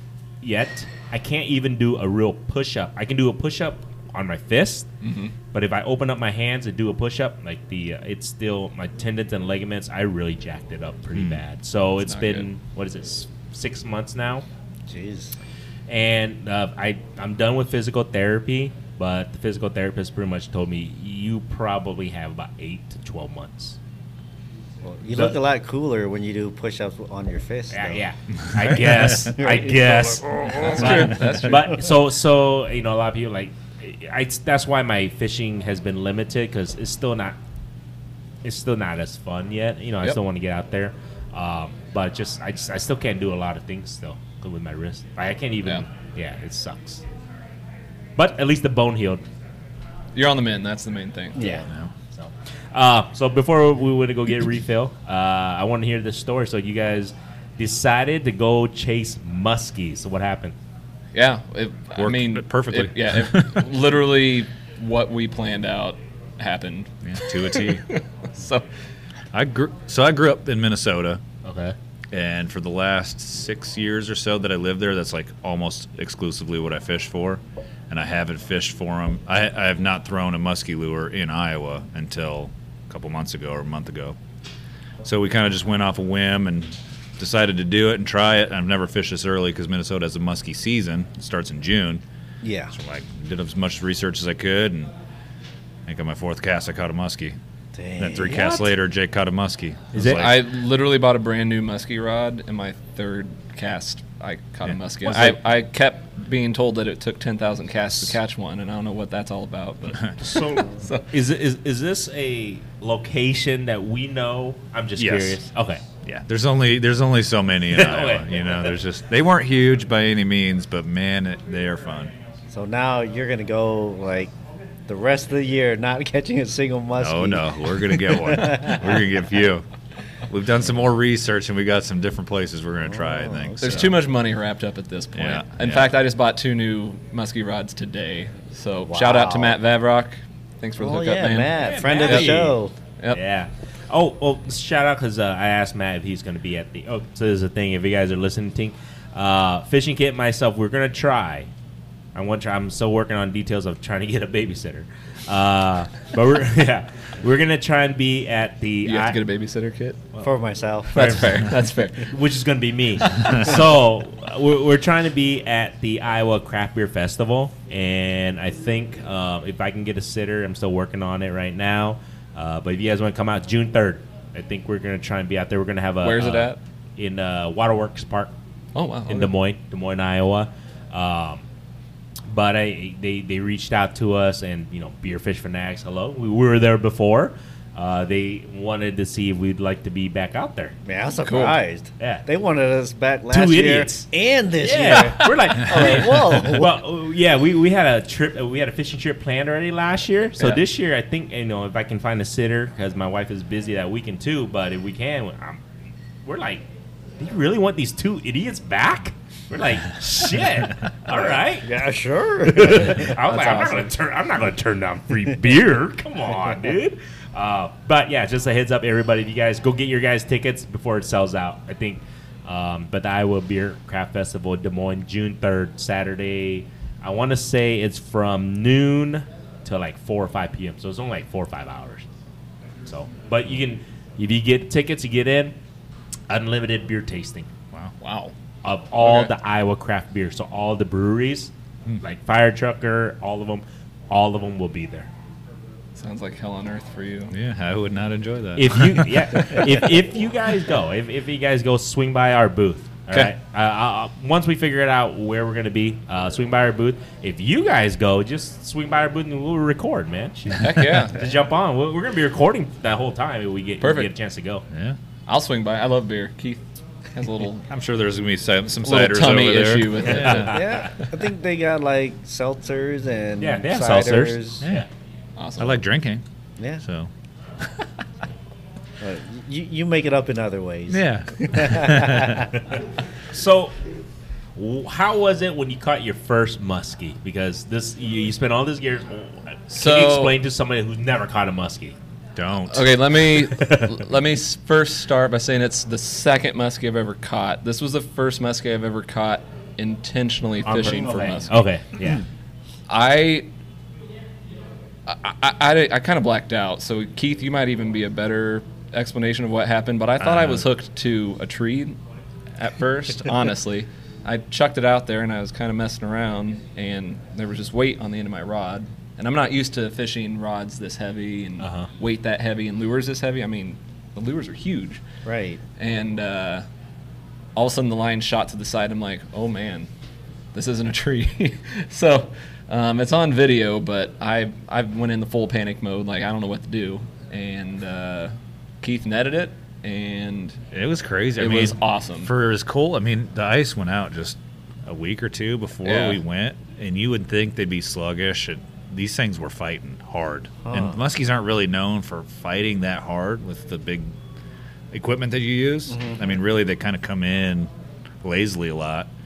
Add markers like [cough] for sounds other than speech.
yet. I can't even do a real push up. I can do a push up on my fist, Mm-hmm. but if I open up my hands and do a push up, like the uh, it's still my tendons and ligaments. I really jacked it up pretty bad. So it's Hmm. not been good. what is it s- six months now, Jeez. and uh, I I'm done with physical therapy. But the physical therapist pretty much told me you probably have about eight to twelve months. Well, you The- look a lot cooler when you do push-ups on your fist. Yeah, though. yeah. [laughs] I guess. I Right. guess. that's true. That's true. But so so you know a lot of people like I, that's why my fishing has been limited because it's still not it's still not as fun yet. You know, I Yep. still want to get out there, um, but just I just I still can't do a lot of things still with my wrist. Like, I can't even. Yeah. it sucks. But at least the bone healed. You're on the mend. That's the main thing. Yeah. So, uh, so before we were to go get a refill, uh, I want to hear this story. So you guys decided to go chase muskies. So what happened? Yeah, it, I Worked mean perfectly. it- yeah, it- [laughs] literally what we planned out happened. Yeah, to a T. So I grew, so I grew up in Minnesota, Okay. and for the last six years or so that I lived there, that's like almost exclusively what I fish for, and I haven't fished for them. I, I have not thrown a musky lure in Iowa until a couple months ago or a month ago. So we kind of just went off a whim and decided to do it and try it. I've never fished this early because Minnesota has a musky season. It starts in June. Yeah. So like did as much research as I could, and I think on my fourth cast I caught a muskie. Then three casts later, Jake caught a muskie. I was it- like, I literally bought a brand new muskie rod, and my third cast, I caught Yeah. a muskie. What's I, that? I kept being told that it took ten thousand casts to catch one, and I don't know what that's all about. [laughs] But [laughs] So, is, is is this a location that we know? I'm just Yes. curious. Okay. yeah, there's only there's only so many in Iowa. Wait. You know, there's just they weren't huge by any means, but man, it, they are fun. So now you're gonna go like the rest of the year not [laughs] catching a single muskie. Oh no, we're gonna get one. we're gonna get a few. We've done some more research and we got some different places we're gonna try. I think there's so. too much money wrapped up at this point. Yeah, In yeah. fact, I just bought two new muskie rods today. So shout out to Wow. Matt Vavrock. Thanks for the Oh hookup, yeah, man. Matt, Yeah, friend of Matt. the show. Yep. Yeah. Oh, well, shout out because uh, I asked Matt if he's going to be at the. Oh, so there's a thing. If you guys are listening, uh, fishing kit myself, we're going to try. I want to. try- I'm still working on details of trying to get a babysitter. Uh, but we're [laughs] yeah, we're gonna try and be at the. You have I- to get a babysitter kit. For myself. That's fair. That's fair. which is going to be me. so uh, we're, we're trying to be at the Iowa Craft Beer Festival, and I think uh, if I can get a sitter, I'm still working on it right now. Uh, but if you guys want to come out June 3rd, I think we're going to try and be out there. We're going to have a Where's it uh, at? In uh, Waterworks Park Oh wow. in okay. Des Moines, Des Moines, Iowa. Um, but I, they, they reached out to us and, you know, Beerfish Fanatics, hello. We were there before. Uh, they wanted to see if we'd like to be back out there. Man, I was surprised. Yeah. They wanted us back last idiots. year and this [laughs] year. Yeah, we're like, Like, whoa. [laughs] well, uh, yeah, we, we had a trip, uh, we had a fishing trip planned already last year. So Yeah. this year, I think you know if I can find a sitter because my wife is busy that weekend too. But if we can, I'm, we're like, do you really want these two idiots back? We're like, shit. All right. [laughs] yeah, sure. I was like, I'm not gonna turn. I'm not gonna turn down free beer. Come on, dude. Uh, but yeah, just a heads up, everybody. If you guys go get your guys tickets before it sells out, I think. Um, but the Iowa Beer Craft Festival, Des Moines, June third, Saturday. I want to say it's from noon to like four or five p.m. So it's only like four or five hours. So, but you can if you get tickets, you get in unlimited beer tasting Wow. Wow. of all Okay. Hmm. the Iowa craft beer. So all the breweries, like Fire Trucker, all of them, all of them will be [laughs] there. Sounds like hell on earth for you. Yeah, I would not enjoy that. If you yeah, if, if you guys go, if, if you guys go, swing by our booth. All Okay. right. Uh, I'll- I'll- once we figure it out where we're gonna be, uh, swing by our booth. If you guys go, just swing by our booth and we'll record, man. Just [laughs] Heck yeah. jump on. We're, we're gonna be recording that whole time if we get, if we Perfect. get a chance to go. [laughs] yeah, I'll swing by. I love beer. Keith has a little, I'm sure there's gonna be some, some little ciders tummy over there. issue with it. Yeah. yeah. I think they got like seltzers and Yeah, they have ciders. seltzers. Yeah, Awesome. I like drinking, Yeah. so But you, you make it up in other ways. yeah. So, w- how was it when you caught your first muskie? Because this, you, you spent all this years. Can you So- explain to somebody who's never caught a muskie? [laughs] Don't. Okay, let [laughs] me let me s- first start by saying it's the second muskie I've ever caught. This was the first muskie I've ever caught intentionally On fishing for okay. muskie. Oh, Okay, Hmm. yeah. I I, I, I, kind of blacked out. So Keith, you might even be a better explanation of what happened. But I thought I Uh. was hooked to a tree at first. honestly, I chucked it out there and I was kind of messing around, and there was just weight on the end of my rod. And I'm not used to fishing rods this heavy and Uh-huh. weight that heavy and lures this heavy. I mean, the lures are huge [laughs] Right. and uh, all of a sudden the line shot to the side. I'm like, oh man, this isn't a tree. [laughs] so um, it's on video, but I I went in the full panic mode, like I don't know what to do, and uh, Keith netted it, and It was crazy. I It mean, was awesome. For as cold, I mean, the ice went out just a week or two before Yeah. we went, and you would think they'd be sluggish. And these things were fighting hard, Huh. and muskies aren't really known for fighting that hard with the big equipment that you use. Mm-hmm. I mean, really, they kind of come in lazily a lot.